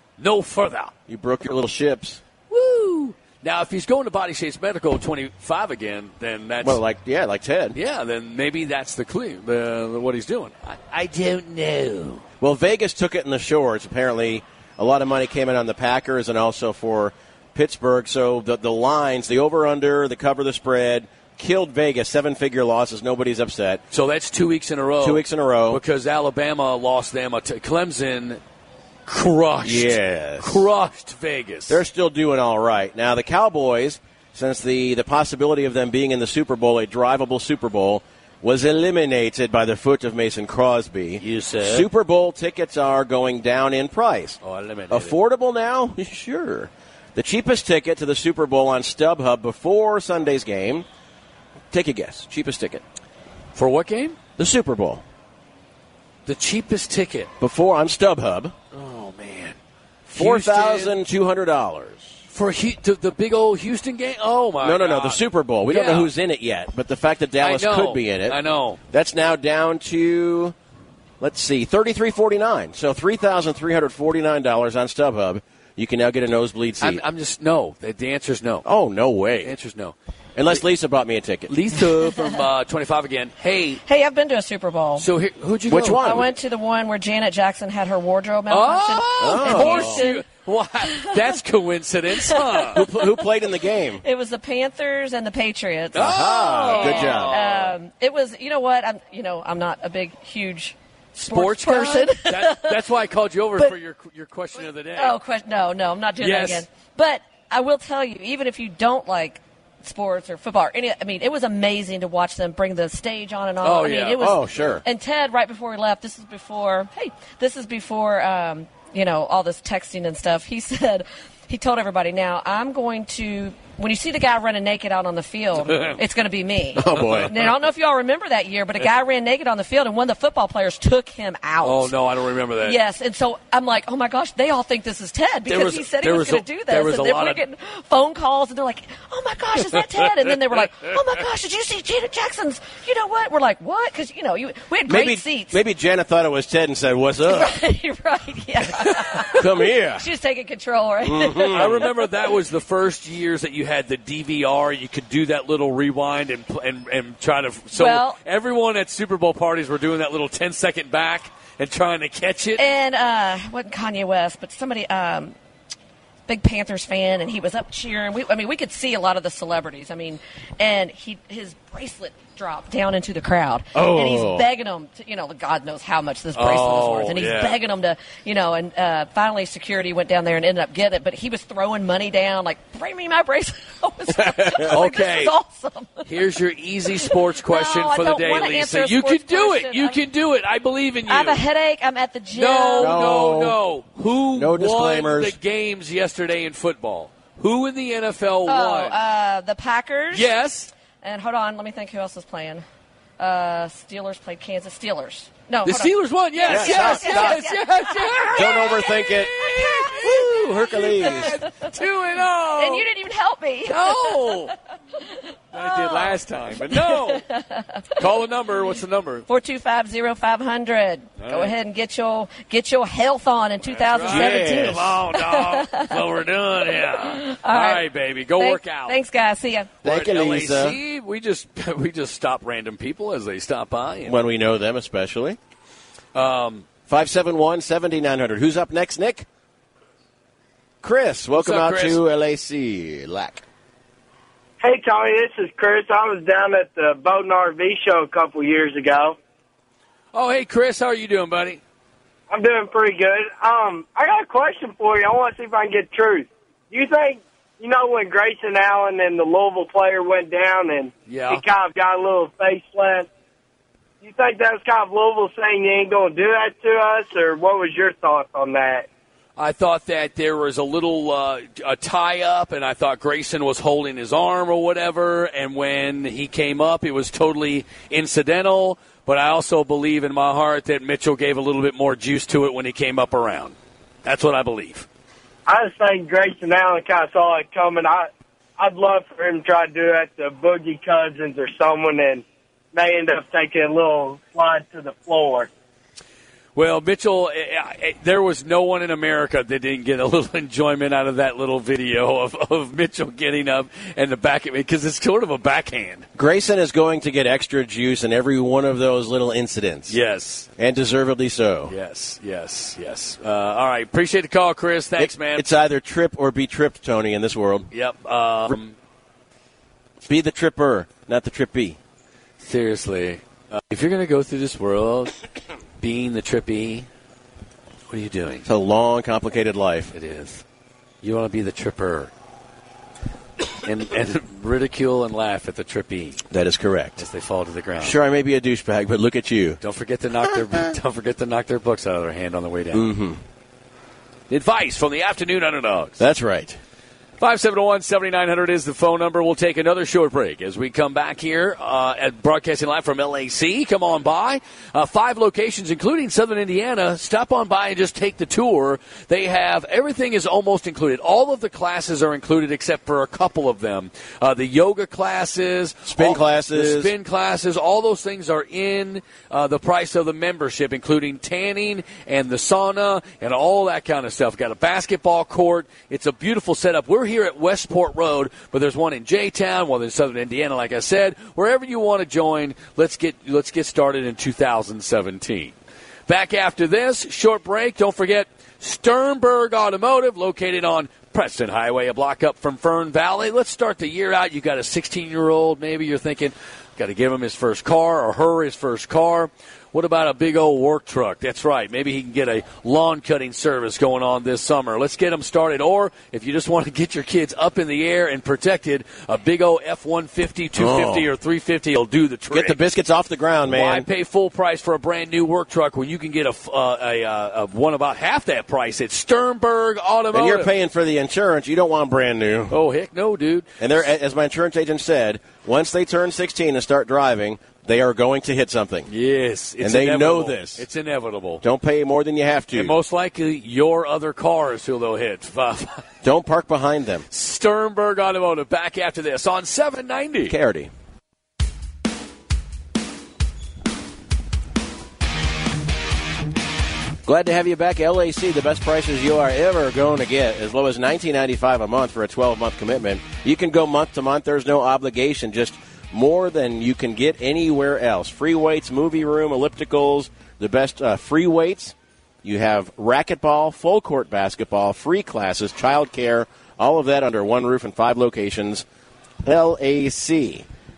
No further. You broke your little ships. Woo! Now, if he's going to Body Shapes Medical 25 again, then that's Well, like yeah, like Ted. yeah. Then maybe that's the clue. The, the- what he's doing. I, I don't know. Well, Vegas took it in the shorts. Apparently, a lot of money came in on the Packers and also for Pittsburgh. So the the lines, the over under, the cover, the spread killed Vegas. Seven figure losses. Nobody's upset. So that's two weeks in a row. Two weeks in a row. because Alabama lost them. a T- Clemson crushed. Yes. crushed Vegas. They're still doing all right. Now the Cowboys, since the the possibility of them being in the Super Bowl, a drivable Super Bowl. Was eliminated by the foot of Mason Crosby. You said? Super Bowl tickets are going down in price. Oh, eliminated. Affordable now? sure. The cheapest ticket to the Super Bowl on StubHub before Sunday's game. Take a guess. Cheapest ticket. For what game? The Super Bowl. The cheapest ticket. Before on StubHub. Oh man, Four thousand two hundred dollars. for Hu- the, the big old Houston game. Oh my! No, no, no. God. The Super Bowl. We don't Yeah. know who's in it yet, but the fact that Dallas I know. could be in it. I know. That's now down to let's see, thirty three forty nine. So three thousand three hundred forty nine dollars on StubHub. You can now get a nosebleed seat. I'm, I'm just no. The, the answer is no. oh no way. The answer's no. Unless Lisa bought me a ticket. Lisa from uh, 25 again. Hey, Hey, I've been to a Super Bowl. so here, who'd you? Which go? one? I went to the one where Janet Jackson had her wardrobe malfunction. Oh, in of course Houston. you. Why? That's coincidence. Huh? who, pl- who played in the game? It was the Panthers and the Patriots. Ah, Aha, good And, job. Um, it was. You know what? I'm. You know, I'm not a big, huge sports, Sports guy? person. That- that's why I called you over But- for your your question of the day. Oh, question. No, no, I'm not doing Yes. that again. But I will tell you, even if you don't like sports or football, or any, I mean, it was amazing to watch them bring the stage on and on. Oh, I mean, yeah. it was, Oh, sure. And Ted, right before we left, this is before. Hey, this is before. Um, you know, all this texting and stuff. He said, he told everybody, now I'm going to when you see the guy running naked out on the field, it's going to be me. Oh, boy. And I don't know if y'all remember that year, but a guy ran naked on the field, and one of the football players took him out. Oh no, I don't remember that. Yes, and so I'm like, oh my gosh, they all think this is Ted because was- he said he there was, was a- going to do this. there was and a then lot we're of- getting phone calls, and they're like, oh my gosh, is that Ted? And then they were like, oh my gosh, did you see Janet Jackson's? You know what? We're like, what? Because you know, you, we had great Maybe, seats. maybe Jenna thought it was Ted and said, "What's up? right, right, yeah. Come here." She was taking control, right? Mm-hmm. I remember that was the first years that you had the DVR. You could do that little rewind and pl- and, and try to. So Well- everyone at Super Bowl parties were doing that little 10 second back and trying to catch it. And uh, wasn't Kanye West, but somebody, um, big Panthers fan, and he was up cheering. We, I mean, we could see a lot of the celebrities. I mean, and he his bracelet dropped down into the crowd, Oh. and he's begging them. To, you know, God knows how much this bracelet Oh, is worth, and he's yeah. begging them to, you know. And uh, finally, security went down there and ended up getting it, but he was throwing money down, like bring me my bracelet. I was like, okay. this is awesome. Here's your easy sports question No, I for the don't day, wanna answer Lisa. a You can sports do it. question. You I'm- can do it. I believe in you. I have a headache. I'm at the gym. No, no, no. Who No won disclaimers. the games yesterday in football? Who in the NFL Oh, won? uh, the Packers. Yes. And hold on, let me think who else was playing. Uh, Steelers played Kansas. Steelers. No. The hold Steelers on. won. Yes, yes, yes, yes, yes. Don't overthink it. Woo, Hercules. Two and oh. And you didn't even help me. No. I did last time, but no. Call a number. What's the number? Four two five zero five hundred. All Go right. ahead and get your get your health on in 2017. Yes. Come on, dog. That's what we're doing here. All right. right, baby. Go Thank- work out. Thanks, guys. See ya. Thank We're you, at Lisa. LAC. We just we just stop random people as they stop by. and- When we know them, especially. Um, 571 7900. Who's up next, Nick? Chris. Welcome up, out Chris? to LAC. LAC. Hey, Tommy, this is Chris. I was down at the Bowden RV show a couple years ago. Oh, hey, Chris. How are you doing, buddy? I'm doing pretty good. Um, I got a question for you. I want to see if I can get truth. Do you think, you know, when Grayson Allen and the Louisville player went down and Yeah. he kind of got a little face slant, you think that was kind of Louisville saying you ain't going to do that to us, or what was your thoughts on that? I thought that there was a little uh, a tie up, and I thought Grayson was holding his arm or whatever. And when he came up, it was totally incidental. But I also believe in my heart that Mitchell gave a little bit more juice to it when he came up around. That's what I believe. I just think Grayson Allen kind of saw it coming. I, I'd love for him to try to do that to Boogie Cousins or someone, and they end up taking a little slide to the floor. Well, Mitchell, eh, eh, there was no one in America that didn't get a little enjoyment out of that little video of, of Mitchell getting up and the back because it's sort of a backhand. Grayson is going to get extra juice in every one of those little incidents. Yes. And deservedly so. Yes, yes, yes. Uh, all right. Appreciate the call, Chris. Thanks, It- man. It's either trip or be tripped, Tony, in this world. Yep. Um, Be the tripper, not the trippy. Seriously. Uh, if you're going to go through this world being the trippy, what are you doing? It's a long, complicated life. It is. You want to be the tripper and, and ridicule and laugh at the trippy That is correct. as they fall to the ground. Sure, I may be a douchebag, but look at you. Don't forget to knock their don't forget to knock their books out of their hand on the way down. Mm-hmm. Advice from the afternoon underdogs. oh That's right. 571 7900 is the phone number. We'll take another short break as we come back here uh, at Broadcasting Live from LAC. Come on by. Uh, five locations, including Southern Indiana. Stop on by and just take the tour. They have everything is almost included. All of the classes are included except for a couple of them. Uh, the yoga classes, Spin all- classes. the spin classes, all those things are in uh, the price of the membership, including tanning and the sauna and all that kind of stuff. Got a basketball court. It's a beautiful setup. We're here at Westport Road, but there's one in J Town, one in Southern Indiana. Like I said, wherever you want to join, let's get let's get started in 2017. Back after this short break. Don't forget Sternberg Automotive, located on Preston Highway, a block up from Fern Valley. Let's start the year out. You got a 16 year old, maybe you're thinking, got to give him his first car or her his first car. What about a big old work truck? That's right. Maybe he can get a lawn cutting service going on this summer. Let's get them started. Or if you just want to get your kids up in the air and protected, a big old F 150, 250, Oh. or 350 will do the Get trick. the biscuits off the ground, Why man. pay full price for a brand new work truck when you can get a, f- uh, a, uh, a one about half that price at Sternberg Automotive? And you're paying for the insurance. You don't want brand new. Oh heck no, dude. And they're as my insurance agent said, once they turn 16 and start driving, they are going to hit something. Yes, it's and they inevitable. know this. It's inevitable. Don't pay more than you have to. And most likely, your other car is who they'll hit. don't park behind them. Sternberg Automotive. Back after this on 790. Carity. Glad to have you back, LAC. The best prices you are ever going to get, as low as nineteen ninety five a month for a twelve month commitment. You can go month to month. There's no obligation. Just more than you can get anywhere else. Free weights, movie room, ellipticals, the best uh, free weights. You have racquetball, full court basketball, free classes, child care, all of that under one roof in five locations. LAC.